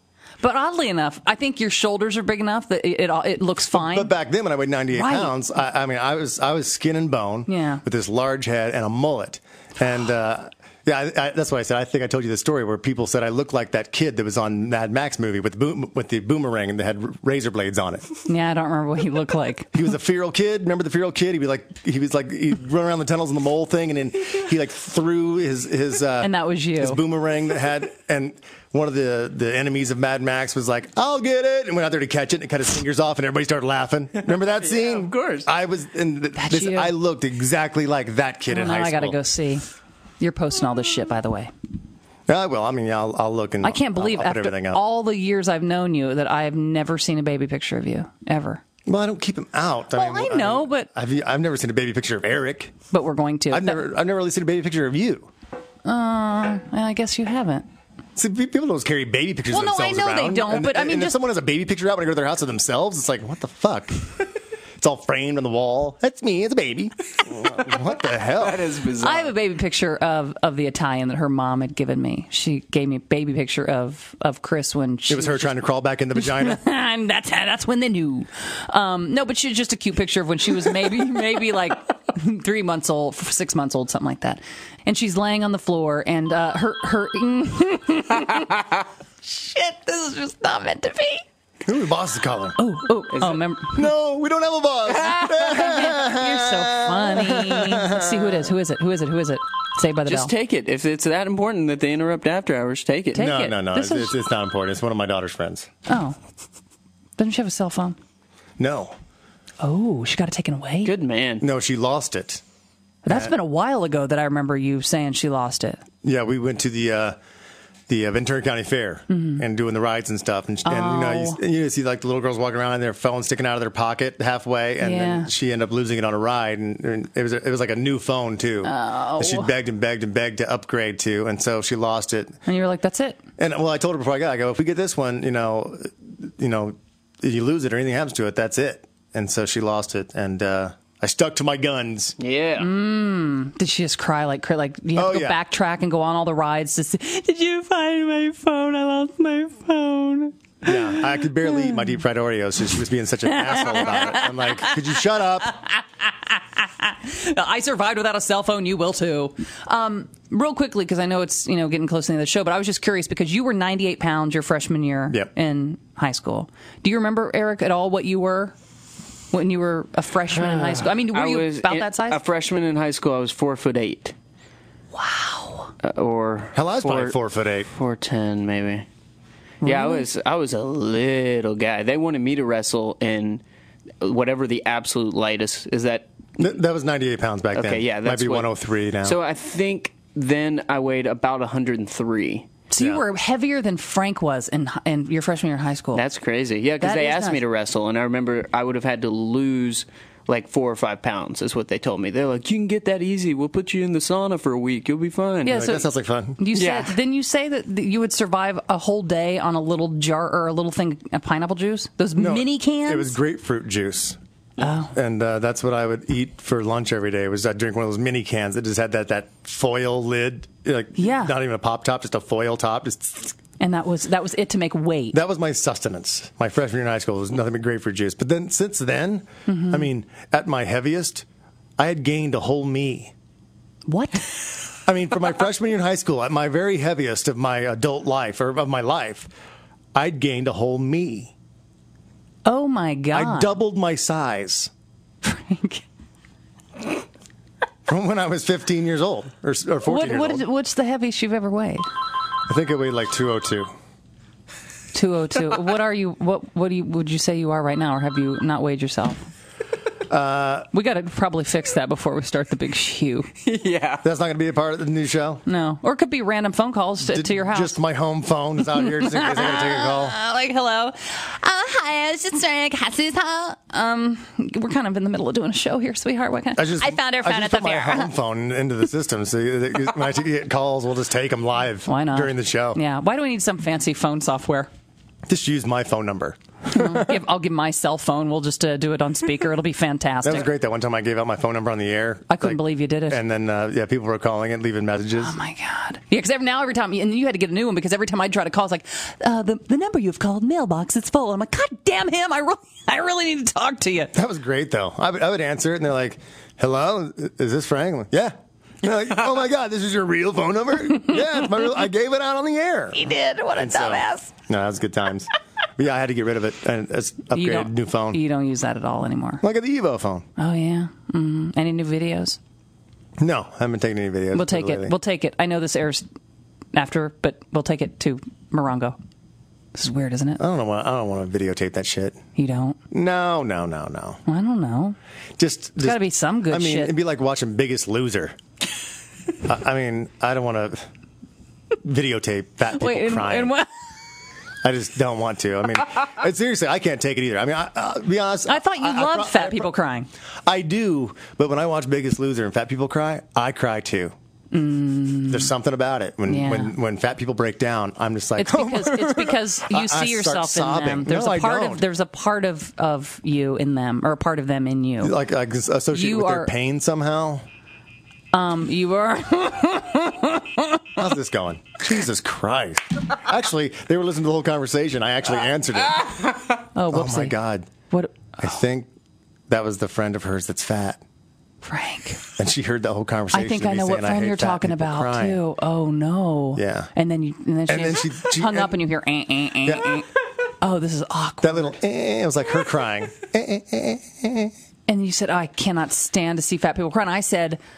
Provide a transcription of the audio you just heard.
but oddly enough i think your shoulders are big enough that it it, all- it looks fine But back then, when I weighed ninety eight Right. pounds, I, I mean, I was I was skin and bone. Yeah. With this large head and a mullet, and uh, yeah, I, I, that's why I said I think I told you the story where people said I looked like that kid that was on Mad Max movie with the boom, with the boomerang and that had razor blades on it. yeah i don't remember what you look like He was a feral kid. Remember the feral kid? He'd be like he was like he'd run around the tunnels in the mole thing, and then he like threw his his uh, And that was you. his boomerang that had and. One of the, the enemies of Mad Max was like, "I'll get it," and went out there to catch it and cut his fingers off, and everybody started laughing. Remember that scene? of course. I was, and th- That's this, you. I looked exactly like that kid well, in now high i school. gotta go see you're posting all this shit by the way Yeah, Uh, well, I mean, yeah, I'll, I'll look and i can't I'll- believe I'll put everything after up. all the years i've known you that i have never seen a baby picture of you ever well, I don't keep him out. Well, I know, but- I've, I've never seen a baby picture of Eric. but we're going to I've never I've never really seen a baby picture of you. Well, i guess you haven't See, pe- people don't carry baby pictures Well, of no, I themselves know they around. don't, And- but I and mean, if just- someone has a baby picture out when I go to their house of themselves, it's like, what the fuck? it's all framed on the wall. That's me. It's a baby. what the hell? That is bizarre. I have a baby picture of of the Italian that her mom had given me. She gave me a baby picture of of Chris when she it was her trying to crawl back in the vagina. and that's that's when they knew. Um, no, but she was just a cute picture of when she was maybe maybe like three months old, six months old, something like that. And she's laying on the floor, and uh, her her shit. This is just not meant to be. Who the boss is calling? Oh, oh, oh! Remember, No, we don't have a boss. you're so funny. Let's see who it is. Who is it? Who is it? Who is it? Saved by the Just bell. take it. If it's that important that they interrupt after hours, take it. Take no, it. no, no. This It's, is- it's, it's not important. It's one of my daughter's friends. oh, doesn't she have a cell phone? No, Oh, she got it taken away. Good man. no, she lost it. That's been a while ago that I remember you saying she lost it. Yeah, we went to the uh, the uh, Ventura County Fair and doing the rides and stuff. And, sh- and you know, you, s- Mm-hmm. Oh. and you see like the little girls walking around and their phone sticking out of their pocket halfway, and Yeah. then she ended up losing it on a ride, and, and it was it was like a new phone too. Oh. That she begged and begged and begged to upgrade to, and so she lost it. And you were like, that's it. And well, I told her before I got, I go, if we get this one, you know, you know, if you lose it or anything happens to it, that's it. And so she lost it, and uh, I stuck to my guns. Yeah. Did she just cry like cra- like you have Oh, to go yeah. backtrack and go on all the rides to see? Did you find my phone? I lost my phone. Yeah, I could barely eat my deep fried Oreos. So she was being such an asshole about it. I'm like, could you shut up? I survived without a cell phone. You will too. Um, real quickly, because I know it's you know getting close to the end of the show, but I was just curious because you were 98 pounds your freshman year Yep. in high school. Do you remember Eric at all what you were when you were a freshman in high school? I mean, were Uh, I you was about in- that size? A freshman in high school, I was four foot eight. Wow. or Hell, I was probably four four foot eight. four ten maybe. Yeah, I was I was a little guy. They wanted me to wrestle in whatever the absolute lightest is that Th- That was 98 pounds back then. okay, yeah, might that's be what- 103 now. So I think then I weighed about 103. so you yeah. were heavier than Frank was in hi- in your freshman year in high school. That's crazy. Yeah, because That they is asked me nuts. to wrestle, and I remember I would have had to lose like four or five pounds. Is what they told me. They're like, you can get that easy. We'll put you in the sauna for a week. You'll be fine. Yeah, Like, so- that sounds like fun. You said Yeah. then you say that that you would survive a whole day on a little jar or a little thing of pineapple juice. Those No, mini cans. It was grapefruit juice. And uh, that's what I would eat for lunch every day. Was I drink one of those mini cans that just had that that foil lid, like Yeah. not even a pop top, just a foil top. Just and that was that was it to make weight. that was my sustenance. My freshman year in high school was nothing but grapefruit juice. But then since then, I mean, at my heaviest, I had gained a whole me. what? I mean, for my freshman year in high school, at my very heaviest of my adult life or of my life, I'd gained a whole me. Oh my god! I doubled my size Frank. from when I was 15 years old or, or 14 What, years what old. is, what's the heaviest you've ever weighed? I think I weighed like 202. Two oh two. What are you? What what do you, would you say you are right now, or have you not weighed yourself? Uh, we got to probably fix that before we start the big shoe. yeah. That's not going to be a part of the new show. No, or it could be random phone calls to, Did- to your house. Just my home phone is out here just in case I got to take a call. Uh, like hello, uh, hi. I was just trying to catch this. huh? Um, we're kind of in the middle of doing a show here, sweetheart. What kind? I just found her I phone just at the put my fair. home phone into the system so uh, that you- when I get calls, we'll just take them live Why not during the show. Yeah. Why do we need some fancy phone software? Just use my phone number. Give- I'll give my cell phone. We'll just uh, do it on speaker. It'll be fantastic. That was great. That one time I gave out my phone number on the air. I couldn't believe you did it. And then uh, yeah, people were calling it, leaving messages. Oh my god! Yeah, because every, now every time, and you had to get a new one because every time I try to call, it's like uh, the the number you've called mailbox is full. I'm like, God damn him! I really, I really need to talk to you. that was great though. I would, I would answer it, and they're like, "Hello, is this Frank?" I'm like, yeah. And they're like, "Oh my god, this is your real phone number?" yeah, it's my real. I gave it out on the air. He did. What a So- dumbass! No, that was good times. but yeah, I had to get rid of it and it's You upgraded don't- new phone. You don't use that at all anymore. Look at the Evo phone. Oh yeah. hmm Any new videos? No, I haven't taken any videos. We'll take lately. it. We'll take it. I know this airs after, but we'll take it to Morongo. This is weird, isn't it? I don't want. I don't want to videotape that shit. You don't? No, no, no, no. I don't know. Just there's gotta be some good I mean, shit. it'd be like watching Biggest Loser. I, I mean, I don't want to videotape fat people Wait, and, crying. and what? I just don't want to. I mean, and seriously, I can't take it either. I mean, I, uh, be honest. I thought you loved pro- fat I pro- people crying. I do, but when I watch Biggest Loser and fat people cry, I cry too. There's something about it when, Mm. Yeah. when when fat people break down. I'm just like, It's oh because my- it's because I- I you see start yourself in sobbing. them. There's No, I a part don't. of there's a part of of you in them, or a part of them in you. like I just associate You with are- their pain somehow. Um, you are. How's this going? Jesus Christ! Actually, they were listening to the whole conversation. I actually answered it. Oh, Oh whoopsie. my God! What, I think that was the friend of hers that's fat, Frank? and she heard the whole conversation. I think of I me know what saying, friend hate you're fat talking people about crying. too. Oh no. Yeah. And then you and then she, And then she- she- hung and- up and you hear. Eh, eh, eh, Yeah. eh. Oh, this is awkward. That little, eh, it was like her crying. Eh, eh, eh, eh, eh. And you said, oh, I cannot stand to see fat people cry. And I said,